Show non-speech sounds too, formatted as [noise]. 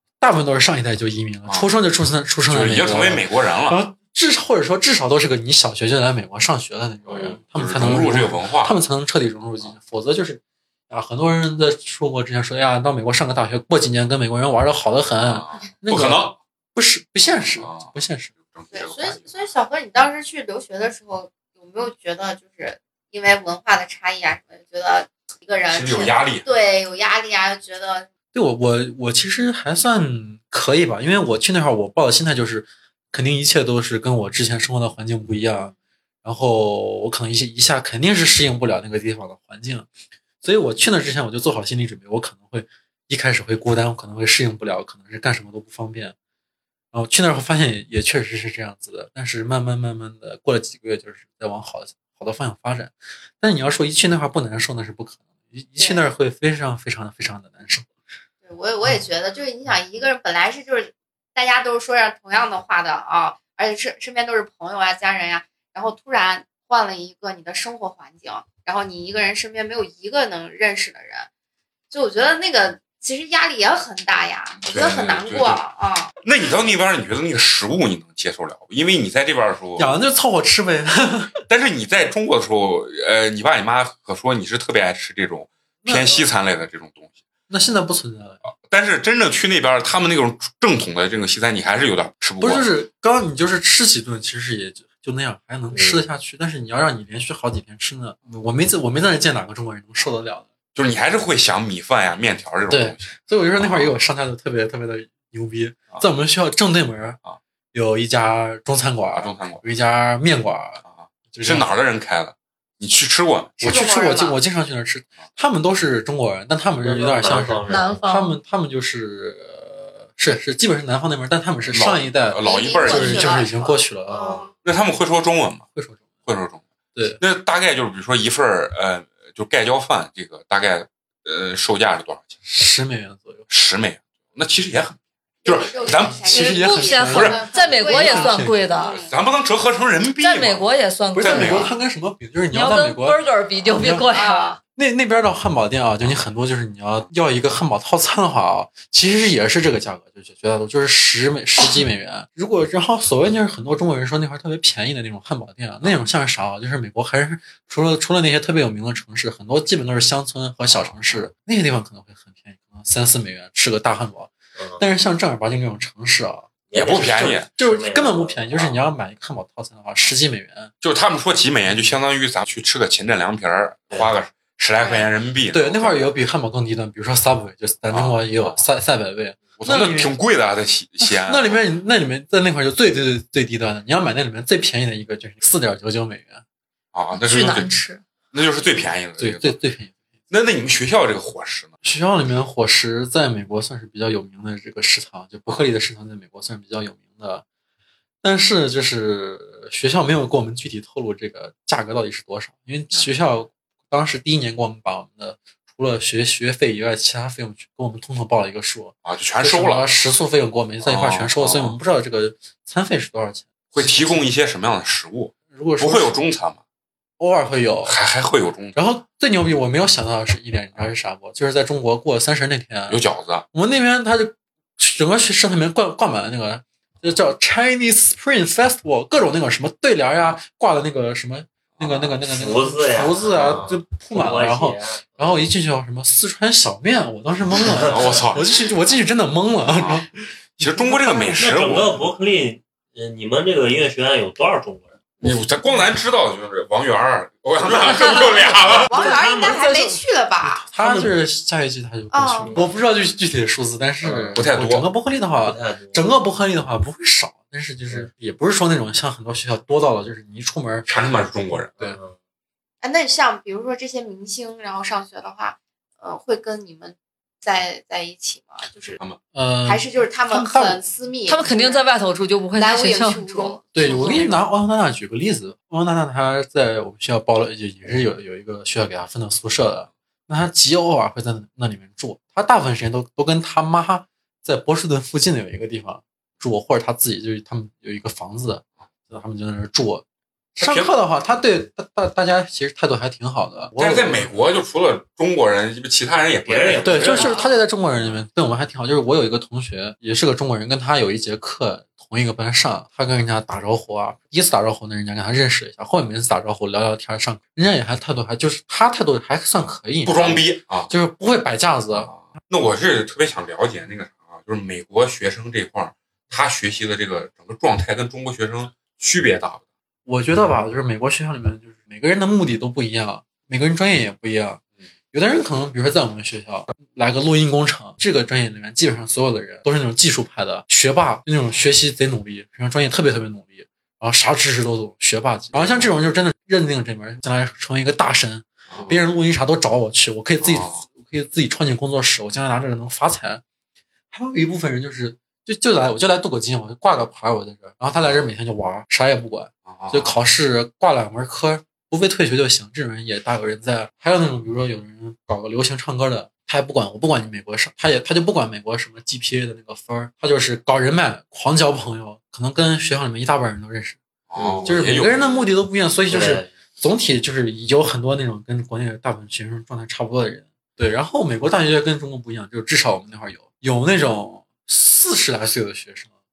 大部分都是上一代就移民了，啊出生就出生出生就在是已美经国，成为美国人了，然后至少或者说至少都是个你小学就来美国上学的那种人，他嗯就们是才能融入这个文化。他们才能彻底融入进去，否则就是。啊，很多人在出国之前说，哎呀，到美国上个大学，过几年跟美国人玩的好的很，啊那不个可能，不是不现实啊，不现实。整体 [laughs] 对，这个所以环境所以小何，你当时去留学的时候，有没有觉得就是因为文化的差异啊什么的，觉得一个人心里有挺压力。对有压力啊，觉得对我我我其实还算可以吧，因为我去那会儿我抱的心态就是，肯定一切都是跟我之前生活的环境不一样，然后我可能一下一下肯定是适应不了那个地方的环境，所以我去那之前我就做好心理准备，我可能会一开始会孤单，我可能会适应不了，可能是干什么都不方便。然后去那儿后发现也也确实是这样子的，但是慢慢慢慢的过了几个月，就是在往好的好的方向发展。但你要说一去那块儿不难受，那是不可能的，一一去那儿会非常非常的非常的难受。对我也我也觉得，就是你想一个人本来是就是大家都是说上同样的话的啊，而且身身边都是朋友啊、家人呀、然后突然换了一个你的生活环境，然后你一个人身边没有一个能认识的人，就我觉得那个其实压力也很大呀，我觉得很难对对对过啊。那你到那边儿，你觉得那个食物你能接受了不？因为你在这边儿的时候，养就凑合吃呗。 [laughs] 但是你在中国的时候，呃，你爸你妈可说你是特别爱吃这种偏西餐类的这种东西。那现在不存在了，但是真正去那边儿，他们那种正统的这种西餐，你还是有点吃不不过。是就是刚刚你就是吃几顿，其实也就就那样，还能吃得下去。但是你要让你连续好几天吃呢，我没在我没在那见哪个中国人能受得了的。就是你还是会想米饭呀、面条这种东西。所以我就说那块儿也有商家就特别特别的牛逼啊，在我们学校正对门儿啊有一家中餐啊，馆，中餐馆有一家面馆儿，啊，就是是哪儿的人开的？你去吃过吗？我去吃，是中国人我吗经我经常去那儿吃，啊他们都是中国人，但他们是有嗯点像嗯是南方他们他们就是呃是是基本是南方那边儿，但他们是老上一代呃老一辈儿已就是经过去就了是已经过去了啊。嗯，那他们会说中文吗？会说中文。会说中文。对，那大概就是比如说一份儿呃，就盖浇饭这个大概呃售价是多少钱？十美元左右。十美元，那其实也很，就是肉咱们便宜其实也不很便不宜是，在美国也算贵的，嗯咱不能折合成人民币吗在美国也算不贵是在在美美国国它它跟什么比？就是你嗯啊你要在跟美国， burger 比就比贵啊了。那那边的汉堡店啊，就你很多就是你要要一个汉堡套餐的话啊，其实也是这个价格，就是绝大多数就是十美十几美元。如果然后所谓就是很多中国人说那块儿特别便宜的那种汉堡店啊，那种像是啥啊？就是美国还是除了除了那些特别有名的城市，很多基本都是乡村和小城市，那些地方可能会很便宜，可能三四美元吃个大汉堡。嗯但是像正儿八经这种城市啊，也不便宜，就是根本不便宜，啊就是你要买一个汉堡套餐的话，十几美元。就是他们说几美元，就相当于咱们去吃个秦镇凉皮儿，花个十来块钱人民币。对，那块儿有比汉堡更低端，比如说 Subway，就咱啊中国也有赛赛百味，我操，那挺贵的啊，在西西安。那里面那里面在那块儿就最最最最低端的，你要买那里面最便宜的一个就是四点九九美元，啊，那是最巨难吃。那就是最便宜的。最最最便宜。那那你们学校这个伙食呢？学校里面伙食在美国算是比较有名的这个食堂，就伯克利的食堂在美国算是比较有名的，但是就是学校没有给我们具体透露这个价格到底是多少，因为学校当时第一年给我们把我们的除了学学费以外，其他费用给我们统统报了一个数，啊，就全收了。食宿费用给我们在一块全收了，哦所以我们不知道这个餐费是多少钱。会提供一些什么样的食物？如果说不会有中餐吗？偶尔会有，还还会有中餐，然后最牛逼，我没有想到的是一点，你知道是啥不？就是在中国过三十那天，有饺 [laughs] 子，啊我们那边他就整个食堂里面挂挂满了那个，就叫 Chinese Spring Festival，各种那个什么对联呀，挂的那个什么那啊个那个那个那个福字呀福字啊，啊就铺满了。然后然后我一进去，什么四川小面，我当时懵了， [laughs] 我操我！进去我进去真的懵了。然后啊其实中国这个美那食，整个我伯克利，呃，你们这个音乐学院有多少中国人？你咱光咱知道就是王源儿，王源 [laughs] 儿就俩了。啊王源儿应该还没去了吧？他就是下一季他就过去了哦，我不知道具具体的数字，但是嗯不太多整个伯克利的不话，太多。啊整个伯克利的话不会少，但是就是也不是说那种像很多学校多到了，就是你一出门嗯全他妈是中国人，对嗯哎，那像比如说这些明星，然后上学的话，呃，会跟你们在在一起吗？就是呃，还是就是他他们们他们很私密，嗯他们肯定在外头住，就不会在来无学影校去无住踪。。对我给你拿汪娜娜举个例子，汪娜娜她在我们学校包了，也也是有有一个学校给她分的宿舍的，那她极偶尔会在那里面住，她大部分时间都都跟她妈在波士顿附近的有一个地方住，或者她自己就是他们有一个房子，然后他们就在那儿住。她上平课的话，她对大大大家其实态度还挺好的。我但是在美国，就除了中国人，其他人也不别人也认识。不对，是就啊就是他在中国人里面对我们还挺好。就是我有一个同学也是个中国人，跟他有一节课同一个班上，他跟人家打招呼啊，第一次打招呼呢，人家跟他认识了一下，后面每次打招呼聊聊天上，人家也还态度还就是他态度还算可以，不装，逼啊。就是不会摆架子。那我是特别想了解那个啥，啊就是美国学生这块儿，他学习的这个整个状态跟中国学生区别大不大？我觉得吧，就是美国学校里面，就是每个人的目的都不一样，每个人专业也不一样嗯。有的人可能，比如说在我们学校来个录音工程这个专业里面，基本上所有的人都是那种技术派的学霸，就那种学习贼努力，平常专业特别特别努力，然后啥知识都懂，学霸级。然后像这种就真的认定这门将来成为一个大神，啊别人录音啥都找我去，我可以自己，哦我可以自己创建工作室，我将来拿这个能发财。还有一部分人就是就就来我就来镀个金，我就挂个牌，我在这儿，然后他来这儿每天就玩儿，啥也不管。啊就考试挂两门科，不被退学就行。这种人也大有人在。还有那种，比如说有人搞个流行唱歌的，他也不管，我不管你美国上，他也他就不管美国什么 GPA 的那个分儿，他就是搞人脉，狂交朋友，可能跟学校里面一大半人都认识。哦就是也每有个人的目的都不一样，所以就是对总体就是有很多那种跟国内的大部分学生状态差不多的人。对，然后美国大学跟中国不一样，就是至少我们那会儿有有那种四十来岁的学生。